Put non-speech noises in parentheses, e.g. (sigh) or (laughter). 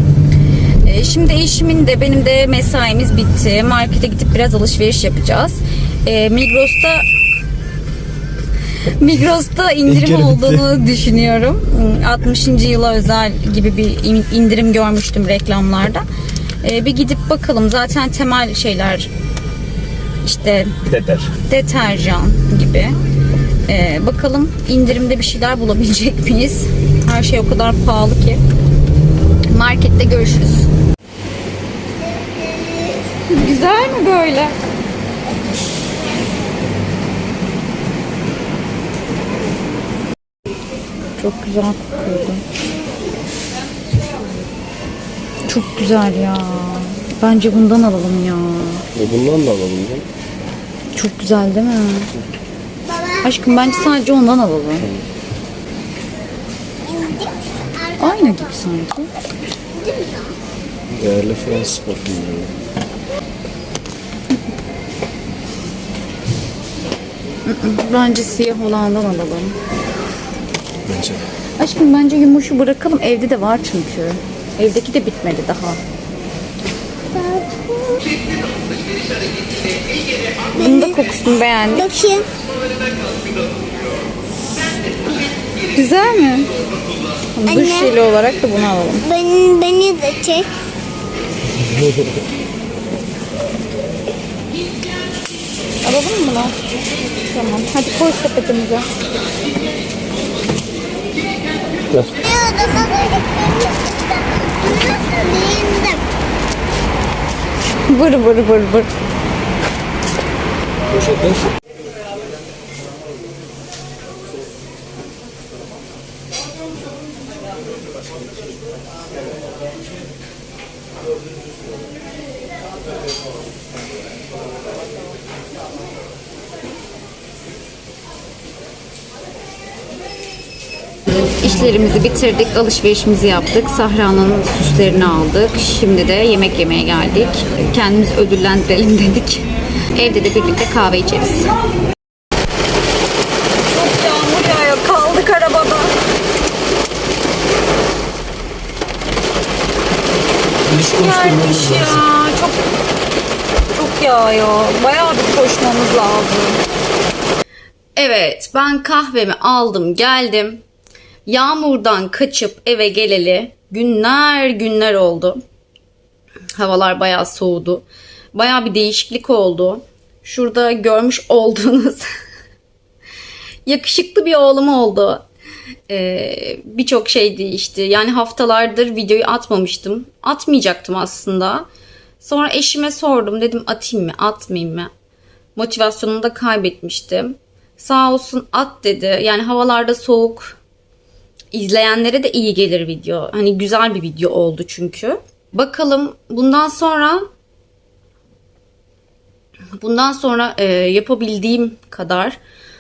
Ee, şimdi eşimin de benim de mesaimiz bitti. Markete gidip biraz alışveriş yapacağız. Ee, Migros'ta Migros'ta indirim olduğunu düşünüyorum. Hmm, 60. yıla özel gibi bir in- indirim görmüştüm reklamlarda. Ee, bir gidip bakalım. Zaten temel şeyler işte Deter. deterjan gibi. Ee, bakalım indirimde bir şeyler bulabilecek (laughs) miyiz? Her şey o kadar pahalı ki. Markette görüşürüz. Güzel mi böyle? Çok güzel kokuyordu. Çok güzel ya. Bence bundan alalım ya. E bundan da alalım canım. Çok güzel değil mi? Aşkım bence sadece ondan alalım. Aynı gibi sanki. Değerli Fransız parfümleri. Bence siyah olandan alalım. Bence. Aşkım bence yumuşu bırakalım. Evde de var çünkü. Evdeki de bitmedi daha. Bunun da kokusunu beğendim. Bakayım. Güzel mi? Duş Anne. jeli olarak da bunu alalım. Beni, beni de çek. Alalım mı lan? Tamam. Hadi koy sepetimize. Ya Vur vur vur vur. Poşetin. İşlerimizi bitirdik, alışverişimizi yaptık. Sahra'nın süslerini aldık. Şimdi de yemek yemeye geldik. Kendimizi ödüllendirelim dedik. Evde de birlikte kahve içeriz. Çok yağmur yağıyor. Kaldık arabada. Gelmiş ya. Çok çok yağıyor. Bayağı bir koşmamız lazım. Evet, ben kahvemi aldım, geldim. Yağmurdan kaçıp eve geleli günler günler oldu. Havalar bayağı soğudu. Bayağı bir değişiklik oldu. Şurada görmüş (laughs) olduğunuz yakışıklı bir oğlum oldu. Ee, Birçok şey değişti. Yani haftalardır videoyu atmamıştım. Atmayacaktım aslında. Sonra eşime sordum. Dedim atayım mı, atmayayım mı? Motivasyonumu da kaybetmiştim. Sağ olsun at dedi. Yani havalarda soğuk. İzleyenlere de iyi gelir video. Hani güzel bir video oldu çünkü. Bakalım bundan sonra bundan sonra e, yapabildiğim kadar